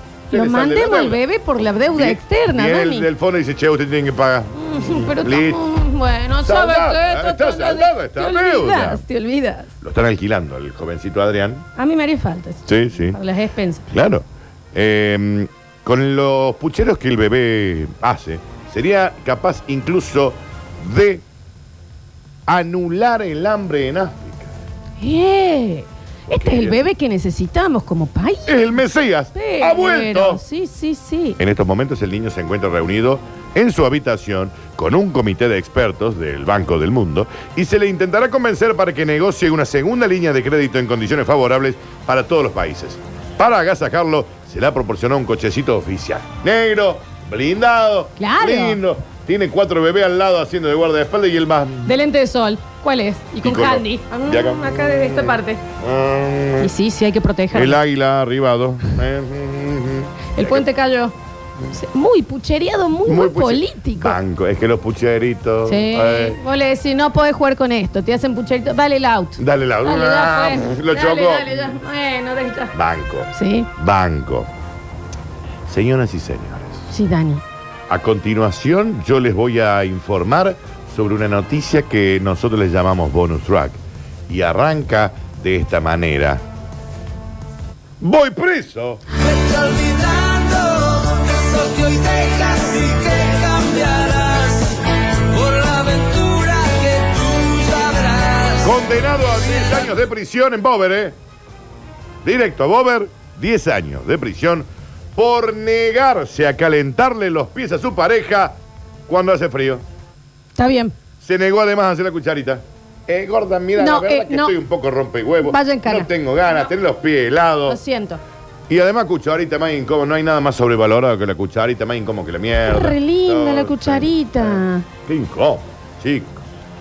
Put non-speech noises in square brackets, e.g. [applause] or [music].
se Lo les salde la mandemos al deuda. bebé por la deuda Y- externa, y Dani. el del fondo dice, che, usted tiene que pagar. Mm, [laughs] Pero está- Listo. mm, bueno, ¿sabes Saldado, qué? está Total, saldado esta te deuda. olvidas, te olvidas. Lo están alquilando, el jovencito Adrián. A mí me haría falta eso, Sí, sí. para las expensas. Claro. Eh, con los pucheros que el bebé hace, sería capaz incluso de anular el hambre en África. ¡Eh! Este es el bebé que necesitamos como país. Es el Mesías. Sí, ha vuelto. pero- Sí, sí, sí. En estos momentos el niño se encuentra reunido en su habitación con un comité de expertos del Banco del Mundo y se le intentará convencer para que negocie una segunda línea de crédito en condiciones favorables para todos los países. Para agasajarlo se le ha proporcionado un cochecito oficial. Negro, blindado, Claro. lindo. Tiene cuatro bebés al lado haciendo de guardaespaldas y el más... Del lente de sol. ¿Cuál es? Y con con lo- Candy. y acá. acá desde esta parte. Mm, Y sí, sí, hay que proteger. el El, águila arribado. Eh, puente cayó. Sí, Muy puchereado, muy, muy muy puche- político. Banco, es que los pucheritos... Sí. eh, Vos le decís, no podés jugar con esto, te hacen pucherito. Dale el out. Dale la... Dale, ya fue. Lo Dale, chocó. dale, ya. Bueno, dale, ya. Banco. Sí, Banco. Señoras y señores, sí, Dani. a continuación yo les voy a informar sobre una noticia que nosotros les llamamos bonus track y arranca de esta manera. Voy preso. Vete olvidando eso que hoy dejas y que cambiarás por la aventura que tú sabrás. Condenado a 10 años de prisión en Bover, ¿eh? Directo a Bover, 10 años de prisión por negarse a calentarle los pies a su pareja cuando hace frío. Está bien. Se negó además a hacer la cucharita. Eh, gorda, mira, No, la verdad eh, que no. estoy un poco rompehuevos. Vaya en cara. No tengo ganas, tener los pies Lo helados. siento. Y además, cucharita más incómoda. No hay nada más sobrevalorado que la cucharita más incómoda que la mierda. Re linda No, la cucharita. Qué incómodo, chico.